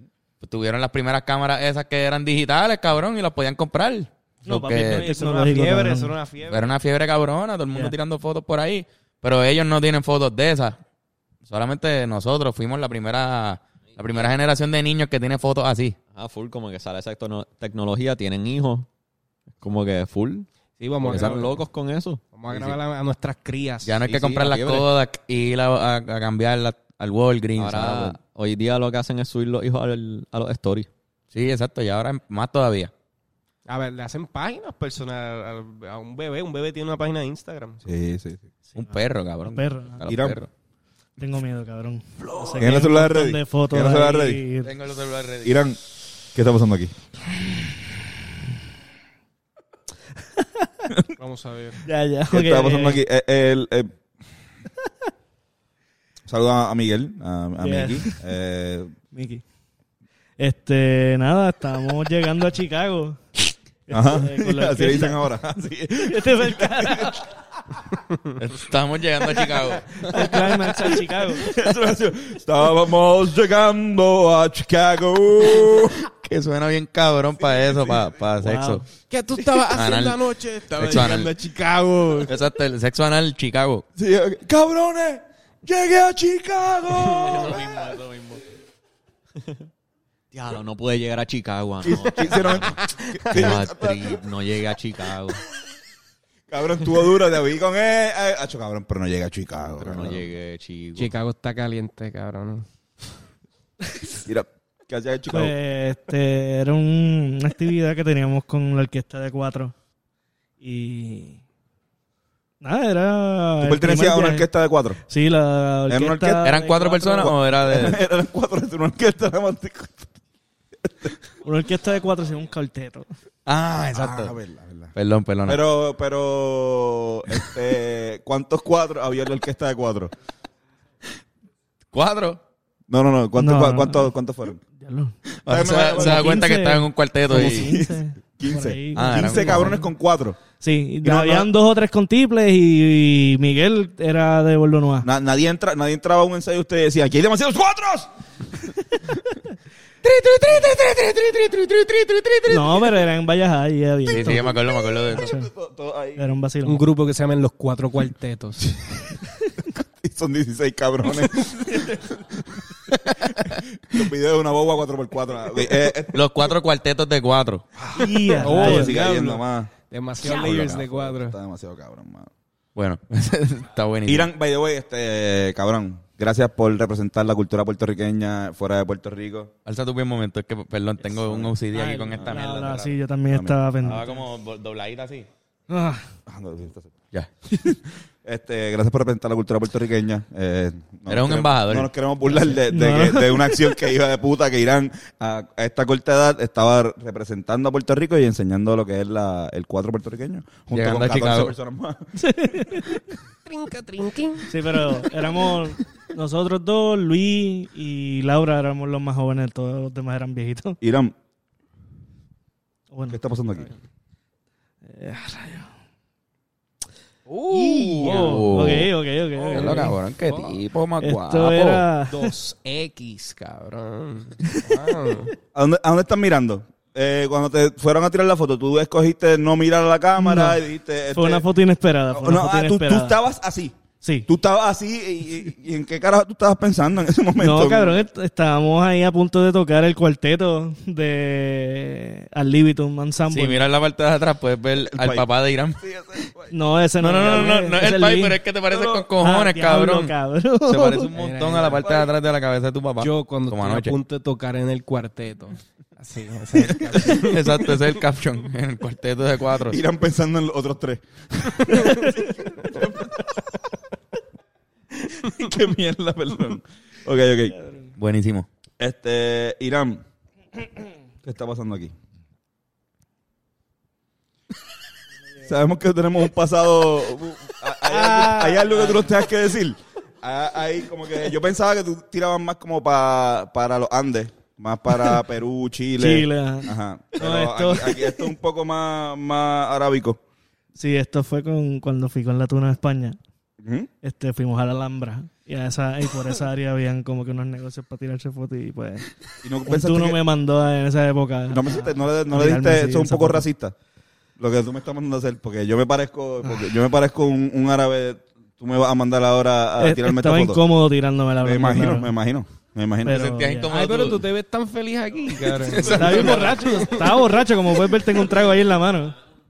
pues, tuvieron las primeras cámaras esas que eran digitales, cabrón, y las podían comprar. No, Lo papi, que- no es- Eso no era una lo digo, fiebre, cabrón. eso era una fiebre. Era una fiebre cabrona, todo el mundo Yeah. tirando fotos por ahí. Pero ellos no tienen fotos de esas. Solamente nosotros fuimos la primera la primera generación de niños que tiene fotos así. Ah, full, como que sale esa tecno- tecnología, tienen hijos. Como que full. Sí, vamos Porque a están grabar, locos con eso. vamos a, grabar a, a nuestras crías. Ya no hay Sí, que sí, comprar la las fiebre. Kodak y ir a, a- a cambiarlas al Walgreens. Ahora, a- hoy día lo que hacen es subir los hijos al- a los stories. sí, exacto. Y ahora más todavía. A ver, le hacen páginas personales a, a un bebé. Un bebé tiene una página de Instagram. Sí, sí, sí. Un perro, cabrón. Un perro. A los Irán. perros. Tengo miedo, cabrón. Yo sé ¿Quién que es el hay un celular montón ready? de fotos ¿Quién es el celular ahí. Tengo el celular ready. Irán, ¿qué está pasando aquí? Vamos a ver. Ya, ya. ¿Qué ok, está pasando ok. aquí? Eh, el, eh, Saluda a Miguel, a, a Yeah. Miki. Eh, Mickey. Este, nada, estamos llegando a Chicago. Este, ajá. con la Así le dicen orquesta. ahora. Así. Este fue el, cara, Estamos llegando a Chicago. el climax a Chicago. Estábamos llegando a Chicago. que suena bien cabrón para eso, para sexo. ¿Qué tú estabas haciendo Anal. anoche? Estaba Sexo llegando anal. a Chicago. Exacto, el sexo anal Chicago. Sí, ok. ¡Cabrones! ¡Llegué a Chicago! Diablo, no pude llegar a Chicago, ah, no. ¿Qué hicieron? Qué bad trip, no llegué a Chicago. Cabrón, estuvo duro. Te vi con él. Ay, Hacho, cabrón, pero no llegué a Chicago. Pero no cabrón. llegué, chico. Chicago está caliente, cabrón. Mira, ¿qué hacía en Chicago? Pues, este, era un- una actividad que teníamos con la orquesta de cuatro. Y. Nada, era. ¿Tú el pertenecías primer a una viaje. orquesta de cuatro? Sí, la ¿Era orquesta. una orquesta? ¿Eran Ah, de cuatro personas o era de.? Eran cuatro, es una orquesta de Una orquesta de cuatro, sino un cuarteto. Ah, exacto. Perdón, perdón. Pero, pero, este, ¿cuántos cuatro había en la orquesta de cuatro? ¿Cuatro? No, no, no, ¿cuántos, No, cua- no, cuántos, no. cuántos fueron? Diablo. Ahora Bueno, se, da- Ah, bueno, se da como cuenta que 15. estaba en un cuarteto Como y. 15. por 15. ahí. Ah, eran 15 como- cabrones con cuatro. Sí, no- habían no- dos o tres contiples y, y Miguel era de Borlonoa. Na- nadie, entra, nadie entraba a un ensayo y usted decía, aquí hay demasiados cuatros. No, pero era en Vallas High, era bien. Sí, sí, yo me acuerdo, me acuerdo de eso. Era un vacilón. Un grupo que se llaman Los Cuatro Cuartetos. Y son 16 cabrones. Los videos de una boba 4x4. Eh, eh, Los cuatro cuartetos de cuatro. Y a Oh, Oye, rayos. Ah, sigue diablo. yendo más. Demasiados Diablo, layers de cabrón, cuadro. Está demasiado cabrón, mano. Bueno, está buenísimo. Irán, by the way, este, eh, cabrón, gracias por representar la cultura puertorriqueña fuera de Puerto Rico. Alza tu pie un momento, es que, perdón, tengo un OCD aquí con esta Ahora mierda. espera. sí, yo también estaba Estaba pendiente. como bo- dobladita así. Ah, Ah, no, sí, está cerca. Ya. Este, gracias por representar la cultura puertorriqueña. Eh, no Eres nos un queremos- embajador. No nos queremos burlar de, de No. que- de una acción que iba de puta, que Irán a, a esta corta edad estaba representando a Puerto Rico y enseñando lo que es la, el cuadro puertorriqueño. Junto Llegando con a 14 Chicago. personas más. sí, pero éramos nosotros dos, Luis y Laura, éramos los más jóvenes, todos los demás eran viejitos. Irán, Bueno, ¿qué está pasando aquí? y- oh, ok, ok, ok. ok. Uh. Qué loca, cabrón, qué tipo más guapo. Esto era. 2X, cabrón. ¿A dónde, a dónde estás mirando? Eh, cuando te fueron a tirar la foto, tú escogiste no mirar a la cámara No. y dijiste... este- Fue una foto inesperada. Fue una No, foto ah, tú, tú inesperada. estabas así. Sí. Tú estabas así y, y- y en qué carajo tú estabas pensando en ese momento. No, cabrón, est- estábamos ahí a punto de tocar el cuarteto de Al Libitum Si Ensemble. miras la parte de atrás, puedes ver al país. papá de Irán. Sí, ese- No, ese No, no, no, no, no, no, no es el país, Luis. pero es que te parece con Ah, cojones, diablo, cabrón. cabrón. Se parece un montón Mira, a la parte de atrás de la cabeza de tu papá. Yo cuando Como estoy anoche. a punto de tocar en el cuarteto. Así, ese es el cabrón. Exacto, ese es el caption en el cuarteto de cuatro. Irán pensando en los otros tres. Qué mierda, perdón. Ok, ok. Buenísimo. Este, Irán, ¿qué está pasando aquí? Sabemos que tenemos un pasado. ¿Hay algo, hay algo que tú nos tengas que decir? Ah, Hay como que yo pensaba que tú tirabas más como pa- para los Andes, más para Perú, Chile. Chile, ajá. Ajá. No, Pero esto- Aquí, aquí esto es un poco más, más arábico. Sí, esto fue con, cuando fui con la tuna de España. Ujú. Este, fuimos a la Alhambra. Y, a esa, y por esa área habían como que unos negocios para tirarse fotos. Y pues. Y no Un pensaste tuno que- me mandó en esa época. No, me hiciste- no le, no A le diste, mirarme así eso es un esa poco foto. racista. Lo que tú me estás mandando a hacer, porque yo me parezco, porque yo me parezco un, un árabe, tú me vas a mandar ahora a Eh, tirarme esta Estaba foto. incómodo tirándome la me broma, imagino, claro. me imagino, me imagino. Pero- Sentías ya. incómodo Ay, pero tú. tú te ves tan feliz aquí, cabrón. Estaba bien borracho. Estaba borracho, como puedes ver, tengo un trago ahí en la mano.